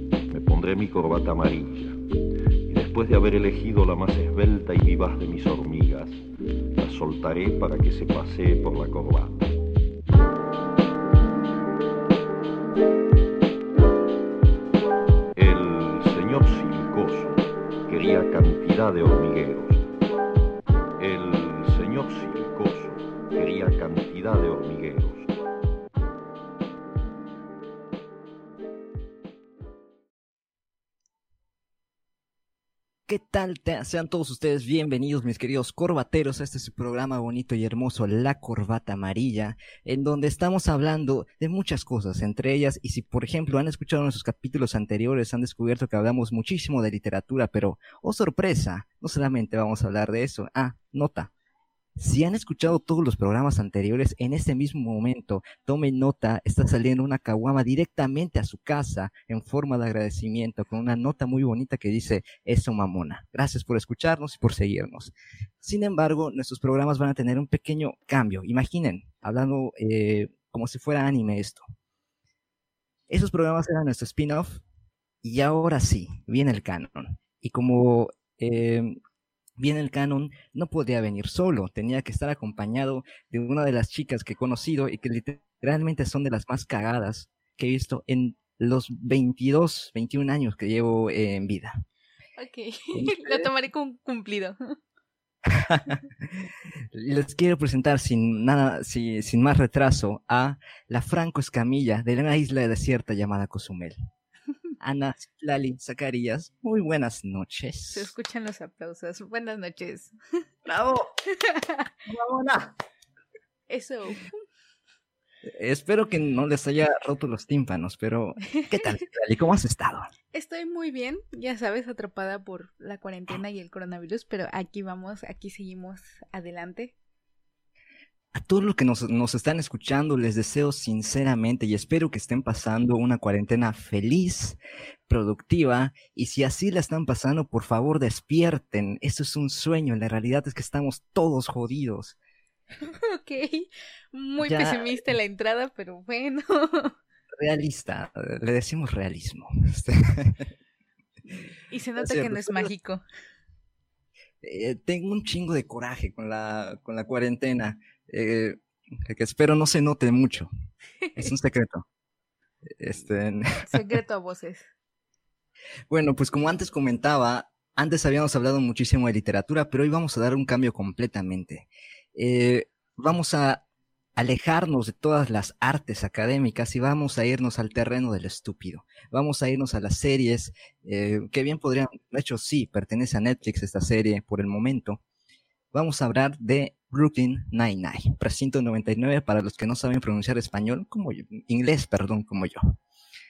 me pondré mi corbata amarilla y después de haber elegido la más esbelta y vivaz de mis hormigas, la soltaré para que se pasee por la corbata. El señor Silicoso quería cantidad de hormigueros. Sean todos ustedes bienvenidos, mis queridos corbateros, a este su programa bonito y hermoso, La Corbata Amarilla, en donde estamos hablando de muchas cosas, entre ellas, y si por ejemplo han escuchado nuestros capítulos anteriores, han descubierto que hablamos muchísimo de literatura, pero, oh sorpresa, no solamente vamos a hablar de eso, ah, nota, si han escuchado todos los programas anteriores, en este mismo momento, tomen nota, está saliendo una caguama directamente a su casa en forma de agradecimiento, con una nota muy bonita que dice, eso mamona. Gracias por escucharnos y por seguirnos. Sin embargo, nuestros programas van a tener un pequeño cambio. Imaginen, hablando eh, como si fuera anime esto. Esos programas eran nuestro spin-off y ahora sí, viene el canon. Y como... Eh, bien el canon no podía venir solo, tenía que estar acompañado de una de las chicas que he conocido y que literalmente son de las más cagadas que he visto en los 22, 21 años que llevo en vida. Ok, lo tomaré como cumplido. Les quiero presentar sin nada, sin más retraso a la Franco Escamilla de una isla desierta llamada Cozumel. Ana Lali Zacarías. Muy buenas noches. Se escuchan los aplausos. Buenas noches. ¡Bravo! ¡Bravo, Eso. Espero que no les haya roto los tímpanos, pero ¿qué tal, Lali? ¿Cómo has estado? Estoy muy bien, ya sabes, atrapada por la cuarentena y el coronavirus, pero aquí vamos, aquí seguimos adelante. A todos los que nos, nos, están escuchando, les deseo sinceramente y espero que estén pasando una cuarentena feliz, productiva, y si así la están pasando, por favor despierten. Eso es un sueño, la realidad es que estamos todos jodidos. Ok, muy pesimista la entrada, pero bueno. Realista, le decimos realismo. y se nota que no es mágico. Eh, tengo un chingo de coraje con la, con la cuarentena eh, que espero no se note mucho. Es un secreto. Este... Secreto a voces. Bueno, pues como antes comentaba, antes habíamos hablado muchísimo de literatura, pero hoy vamos a dar un cambio completamente. Eh, vamos a alejarnos de todas las artes académicas y vamos a irnos al terreno del estúpido. Vamos a irnos a las series, eh, que bien podrían, de hecho sí, pertenece a Netflix esta serie por el momento. Vamos a hablar de Brooklyn Nine-Nine, precinto 99 para los que no saben pronunciar español como yo, inglés, perdón, como yo.